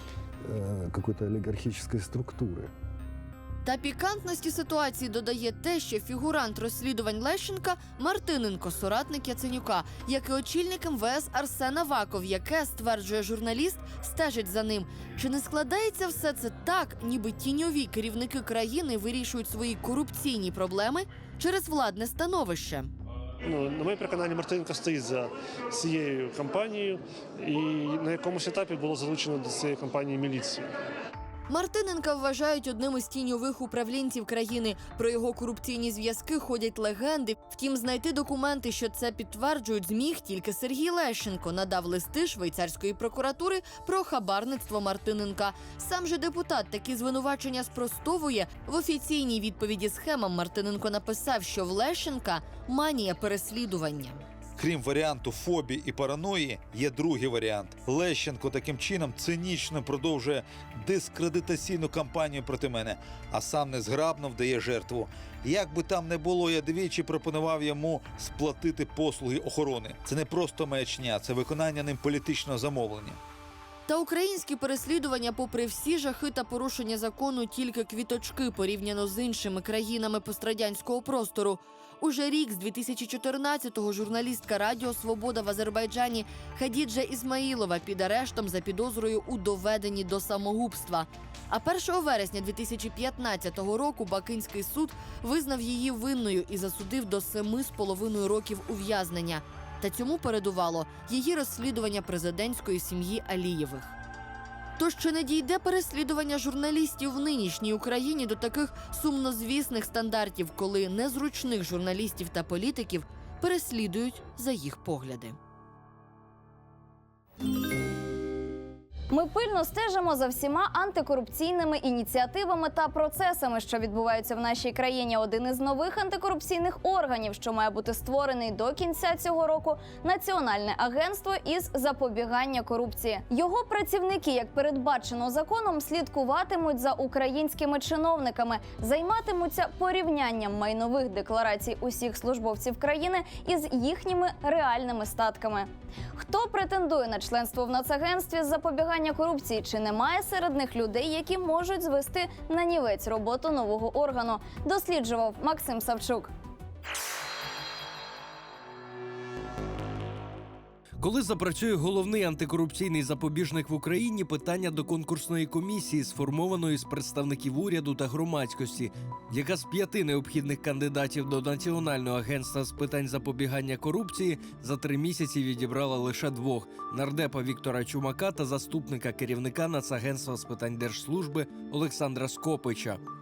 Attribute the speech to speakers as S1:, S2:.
S1: э, какой-то олигархической структуры.
S2: Та пікантності ситуації додає те, що фігурант розслідувань Лещенка Мартиненко, соратник Яценюка, як і очільник МВС Арсен Аваков, яке стверджує журналіст, стежить за ним. Чи не складається все це так, ніби тіньові керівники країни вирішують свої корупційні проблеми через владне становище?
S3: Ну, на моє переконання, Мартиненко стоїть за цією кампанією, і на якомусь етапі було залучено до цієї кампанії міліцію.
S2: Мартиненка вважають одним із тіньових управлінців країни. Про його корупційні зв'язки ходять легенди. Втім, знайти документи, що це підтверджують, зміг тільки Сергій Лещенко. Надав листи швейцарської прокуратури про хабарництво Мартиненка. Сам же депутат такі звинувачення спростовує. В офіційній відповіді схемам Мартиненко написав, що в Лещенка манія переслідування.
S4: Крім варіанту фобії і параної, є другий варіант. Лещенко таким чином цинічно продовжує дискредитаційну кампанію проти мене, а сам незграбно вдає жертву. Як би там не було, я двічі пропонував йому сплатити послуги охорони. Це не просто маячня, це виконання ним політичного замовлення.
S2: Та українські переслідування, попри всі жахи та порушення закону, тільки квіточки порівняно з іншими країнами пострадянського простору. Уже рік з 2014-го журналістка Радіо Свобода в Азербайджані Хадіджа Ісмаїлова під арештом за підозрою у доведенні до самогубства. А 1 вересня 2015 року Бакинський суд визнав її винною і засудив до семи з половиною років ув'язнення. Та цьому передувало її розслідування президентської сім'ї Алієвих. Тож чи не дійде переслідування журналістів в нинішній Україні до таких сумнозвісних стандартів, коли незручних журналістів та політиків переслідують за їх погляди?
S5: Ми пильно стежимо за всіма антикорупційними ініціативами та процесами, що відбуваються в нашій країні. Один із нових антикорупційних органів, що має бути створений до кінця цього року, національне агентство із запобігання корупції. Його працівники, як передбачено законом, слідкуватимуть за українськими чиновниками, займатимуться порівнянням майнових декларацій усіх службовців країни із їхніми реальними статками. Хто претендує на членство в нацагентстві з запобігання корупції? Чи немає серед них людей, які можуть звести на нівець роботу нового органу? Досліджував Максим Савчук.
S6: Коли запрацює головний антикорупційний запобіжник в Україні, питання до конкурсної комісії, сформованої з представників уряду та громадськості, яка з п'яти необхідних кандидатів до Національного агентства з питань запобігання корупції за три місяці відібрала лише двох: нардепа Віктора Чумака та заступника керівника Нацагентства з питань держслужби Олександра Скопича.